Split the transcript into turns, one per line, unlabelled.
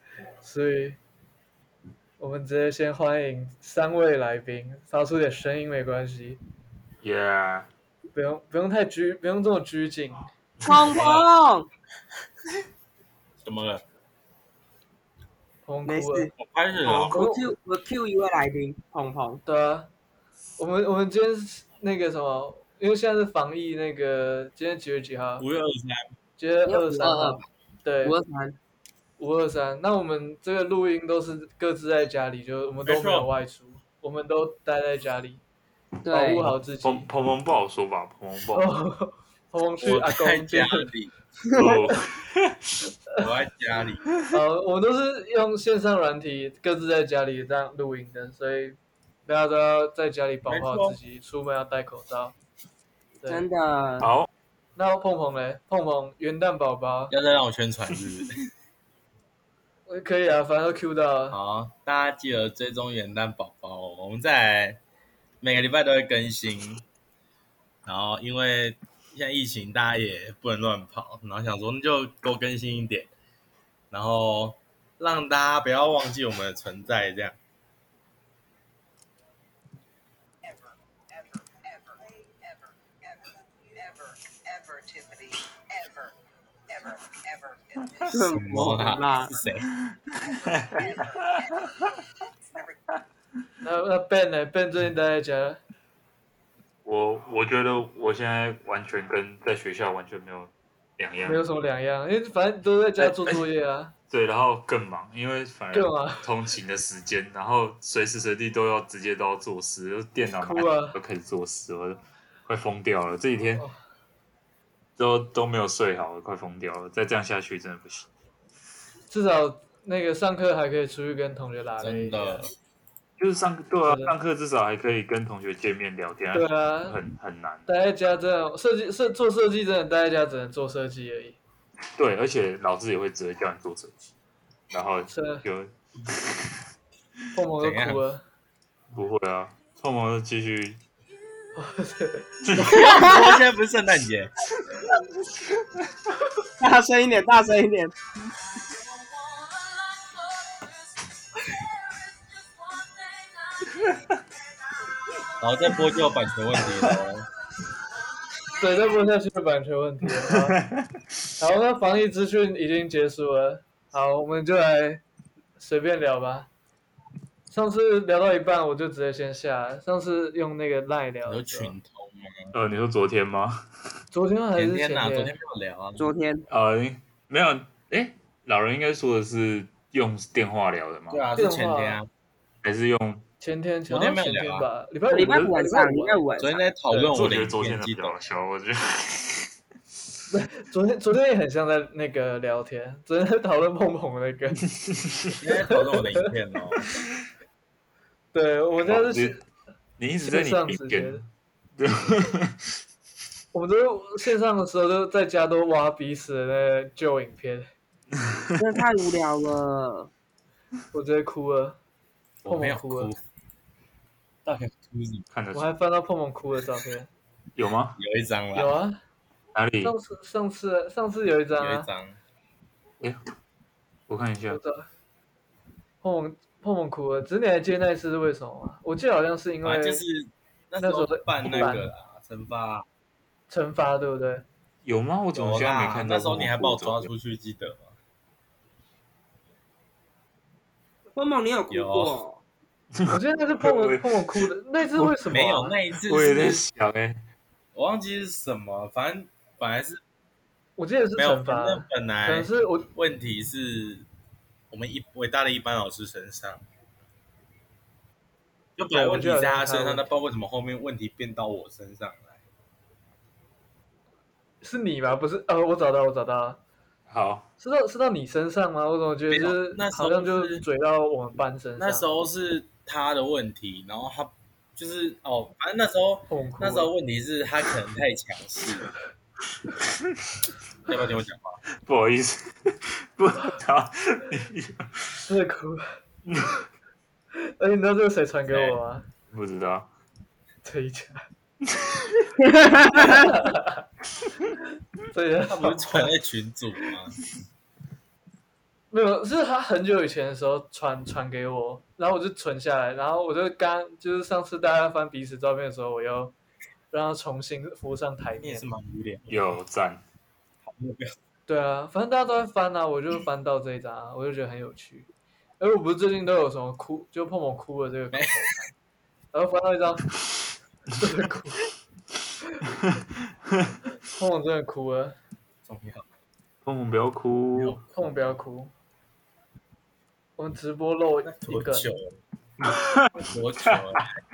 所以，我们直接先欢迎三位来宾，发出点声音没关系，
Yeah，
不用不用太拘，不用这么拘谨。
鹏鹏，
怎么了？
我们
没
哭了
事，，
我拍你
我
了，
哦
Q 我 Q 一位来宾，鹏鹏，
对啊，我们我们今天是那个什么，因为现在是防疫那个，今天几月几号？
五月二十三，
今天
今天
二三号
522，
对
五，二三，
五二三。那我们这个录音都是各自在家里，就我们都
没
没
错
有外出，我们都待在家里，保
对
护，好自己。
鹏鹏鹏不好说吧？鹏 鹏不好
哦，我们去
我
阿
在
公
家
家。
里，
说。
我在家里，
呃，我们都是用线上软体，各自在家里这样录音的，所以大家都要在家里保护
没
好
错
自己，出门要戴口罩。对
真，的，
哦
好，
那碰碰嘞，碰碰元旦宝宝，
要再让我宣传是不是？
呃可以啊，反正都 Q 到了。
好，大家记得追踪元旦宝宝哦，我们在每个礼拜都会更新。然后因为现在疫情，大家也不能乱跑，然后想说那就多更新一点，然后让大家不要忘记我们的存在，这样。
ever, Tiffany. Ever, ever, ever. in this
什
啊
么啦
是？谁？
那那 Ben 呢？Ben 最近待在家，
我我觉得我现在完全跟在学校完全没有两样
没。有什么两样，因为反正都在家做作业啊。
对，然后更忙，因为
哎
反
更忙
而通勤的时间，然后随时随地都要直接都要做事，就是电脑
哭啊
都开始做事，我都快疯掉了。这几天
哦
都都没有睡好，我快疯掉了。再这样下去真的不行。
至少那个上课还可以出去跟同学拉了一
真的，
就是上对啊
是，的
上课至少还可以跟同学见面聊天，
对啊，
很很难。
待在家真的设计设做设计真的待在家只能做设计而已。
对，而且老师也会直接叫你做设计，然后
是啊
就
碰碰都哭了。
不会啊，后面就继续
不过现在不是圣诞节，
大声一点，大声一点，
然后再播就有版权问题了。
对，再播下去就版权问题了。好，好那防疫资讯已经结束了，好，我们就来随便聊吧。上次聊到一半，我就直接先下了。上次用那个赖聊
哦有
的时候，
群通吗？
呃，你说昨天吗？
昨天还
前
是
天
前
呐、昨天没有聊啊。
昨天
呃，没有，哎，老人应该说的是用电话聊的吗？
对，啊，是
电话
前天啊。
还是用？
前天，
昨天没有
前
聊
天
啊
吧，哦礼拜五
哦礼拜五晚上，礼拜五晚
昨天
上，
在讨论
我
哦我的
觉得
影
昨天
片
的
激
比
动
较，好笑，我觉得
昨天昨天也很像在那个聊天，昨天在讨论碰碰那 个。
今天在讨论我的影片 哦。
对，我们家
哦
是
你 你一直在
线上
你
直
一
接
边，
我们都线上的时候都在家都挖彼此的那个旧影片，
真的太无聊 了。
我直接哭了。
我没有
我
哭
哭，
到底哭什么？
看得出
我还翻到碰碰哭的照片，
有吗？
有一张啦，
有啊，
哪里？
上次上次上次有一张
有
啊
一，张，
我看一下
有一，张碰碰碰碰哭了，只是你还记得那一次是为什么啊吗？我记得好像是因
反
为
正啊就是那时候办那个啦，惩罚。
惩罚，对不对？
有吗？我怎么
有
现在没
啦
看到？
那时候你还把我抓，出去，记得吗？
梦梦，你有哭过？
我记得 那是碰碰碰碰哭的，那次为什么啊？
没有，那一次
我也在
是
想哎，
我忘记是什么，反正本来是
我记得是
没有，
惩
反
罚，啊
正哎
可
本来
能是我
问题是我们一伟大的一般老师身上，就本来问题在他身上，那不知道为什么后面问题变到我身上来。
是你吧？不是，呃，我找到我找到了，
好，
是到是到你身上吗？我怎么觉得就
没有
是
那时候
好像就是是嘴到我们班身上？
那时候是他的问题，然后他就是哦，反正那时候
碰哭了，
那时候问题是他可能太强势了。要不要听我讲话？
不好意思， 不，好，
真的哭了。 而且你知道这个谁传给我吗？
不知道，
这一家，这一家
他不是传在群组吗？
没有，啊是他很久以前的时候传传给我，然后我就存下来，然后我就刚就是上次大家翻彼此照片的时候，我又让他重新浮上台
你也
面
是。蛮无聊，
有赞，
对啊，反正大家都在翻啊，我就翻到这一张啊、我就觉得很有趣。而我不是最近都有什么哭，就碰碰哭的这个口头禅，然后翻到一张， 真的哭，碰碰真的哭了，
重要。
凤凤不要哭，
碰碰不要哭。我们直播露一
多
根，
久了？多久了？